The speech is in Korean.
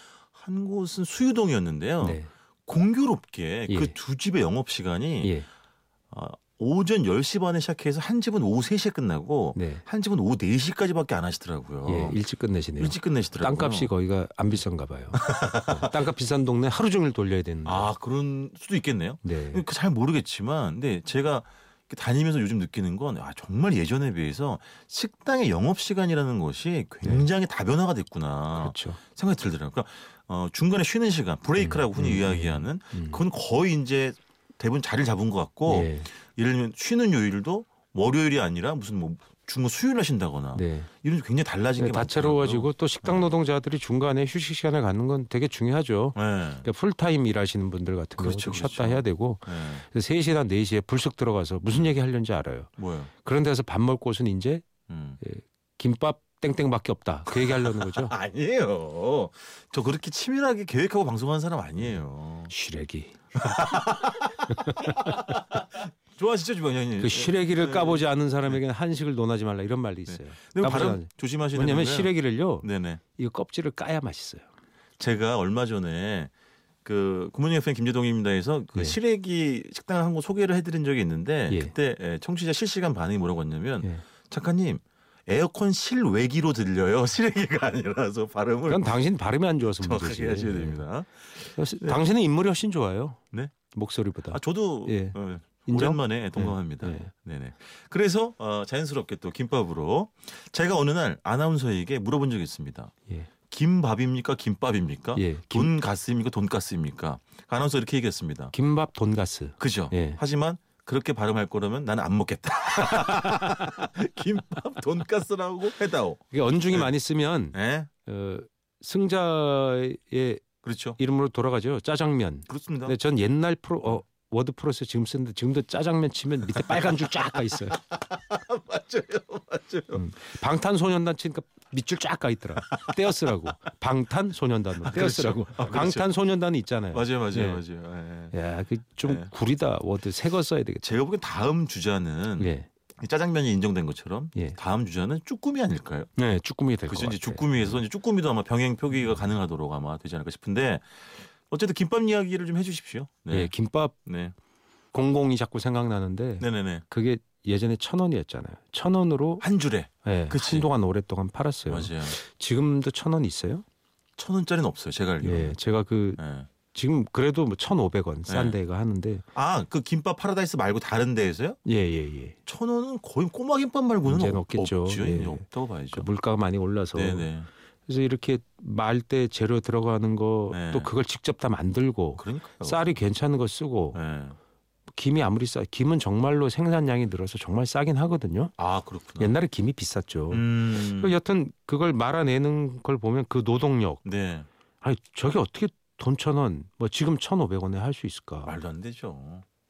한 곳은 수유동이었는데요. 네. 공교롭게 예. 그 두 집의 영업 시간이 예. 어, 오전 10시 반에 시작해서 한 집은 오후 3시에 끝나고 네. 한 집은 오후 4시까지밖에 안 하시더라고요. 예. 일찍 끝내시네요. 어. 일찍 끝내시더라고요. 땅값이 거기가 안 비싼가 봐요. 어, 땅값 비싼 동네 하루 종일 돌려야 되는데. 아 그런 수도 있겠네요. 네. 그러니까 잘 모르겠지만 근데 제가 이렇게 다니면서 요즘 느끼는 건 아, 정말 예전에 비해서 식당의 영업 시간이라는 것이 굉장히 다변화가 됐구나 네. 그렇죠. 생각이 들더라고요. 그러니까 어, 중간에 쉬는 시간 브레이크라고 흔히 이야기하는 음. 그건 거의 이제 대부분 자리를 잡은 것 같고 예. 예를 들면 쉬는 요일도 월요일이 아니라 무슨 뭐 중간 수요일 하신다거나 네. 이런 게 굉장히 달라진 게 많더라고요. 다채로워지고 또 식당 노동자들이 중간에 휴식 시간을 갖는 건 되게 중요하죠. 네. 그러니까 풀타임 일하시는 분들 같은 경우 그렇죠, 좀 그렇죠. 쉬었다 해야 되고 네. 3시나 4시에 불쑥 들어가서 무슨 얘기 하려는지 알아요. 뭐예요? 그런 데서 밥 먹을 곳은 이제 음. 네. 김밥 땡땡밖에 없다. 그 얘기 하려는 거죠. 아니에요. 저 그렇게 치밀하게 계획하고 방송하는 사람 아니에요. 시래기. 좋아하시죠 주방장님? 그 시래기를 까보지 않은 사람에게는 한식을 논하지 말라 이런 말이 있어요. 네. 근데 까보지 발음 않아요. 조심하시는 왜냐하면 거예요. 시래기를요, 네네. 이 껍질을 까야 맛있어요. 제가 얼마 전에 그 구모닝 FM 김재동입니다에서 그 예. 시래기 식당 한 곳 소개를 해드린 적이 있는데 예. 그때 예, 청취자 실시간 반응이 뭐라고 했냐면 예. 작가님 에어컨 실외기로 들려요 시래기가 아니라서 발음을 그건 당신 발음이 안 좋아서 문제지. 정확하게 하셔야 됩니다. 그래서 당신은 인물이 훨씬 좋아요. 네? 목소리보다. 아 저도 예. 어, 인정? 오랜만에 동감합니다. 예. 네네. 그래서 어, 자연스럽게 또 김밥으로 제가 어느 날 아나운서에게 물어본 적이 있습니다. 예. 김밥입니까? 김밥입니까? 예. 김, 돈가스입니까? 돈가스입니까? 아나운서 이렇게 얘기했습니다. 김밥 돈가스. 그죠? 예. 하지만 그렇게 발음할 거라면 나는 안 먹겠다. 김밥 돈가스라고 해다오. 이게 언중이 예. 많이 쓰면 예. 어, 승자의 그렇죠. 이름으로 돌아가죠. 짜장면. 그렇습니다. 근데 전 옛날 프로 어, 워드 프로세스 지금 쓰는데 지금도 짜장면 치면 밑에 빨간 줄 쫙 가 있어요. 맞아요. 맞아요. 음. 방탄소년단 치니까 밑줄 쫙 가 있더라. 떼어쓰라고. 방탄소년단으로 떼어쓰라고. 그렇죠. 아, 그렇죠. 방탄소년단이 있잖아요. 맞아요. 맞아요. 예. 맞아요. 예. 야, 그 좀 네. 구리다. 워드 새거 써야 되겠다. 제가 보기엔 다음 주자는 예. 이 짜장면이 인정된 것처럼 예. 다음 주자는 쭈꾸미 아닐까요? 네, 쭈꾸미 될것 그죠 같아요. 네. 이제 쭈꾸미에서 이제 쭈꾸미도 아마 병행 표기가 가능하도록 아마 되지 않을까 싶은데 어쨌든 김밥 이야기를 좀 해주십시오. 네, 예, 김밥 네, 공공이 자꾸 생각나는데 네, 네, 네. 그게 예전에 천 원이었잖아요. 천 원으로 한 줄에 예, 그치. 한동안 오랫동안 팔았어요. 맞아요. 지금도 천 원 있어요? 천 원짜리는 없어요. 제가 알기로. 예, 예. 제가 그 지금 그래도 뭐 1,500원 싼 네. 데가 하는데 아, 그 김밥 파라다이스 말고 다른 데에서요? 예, 예, 예. 천 원은 거의 꼬마 김밥 말고는 이제는 없, 겠죠 없겠죠. 없죠. 예. 이제 없다고 그 봐야죠. 물가가 많이 올라서 그러니까. 네, 네. 그래서 이렇게 말 때 재료 들어가는 거 또 네. 그걸 직접 다 만들고 그러니까요. 뭐 쌀이 괜찮은 거 쓰고 예. 김이 아무리 싸 김은 정말로 생산량이 늘어서 정말 싸긴 하거든요. 아, 그렇구나. 옛날에 김이 비쌌죠. 음. 그 여튼 그걸 말아내는 걸 보면 그 노동력 네. 아니 저게 어떻게 돈 천 원, 뭐 지금 천 오백 원에 할 수 있을까? 말도 안 되죠.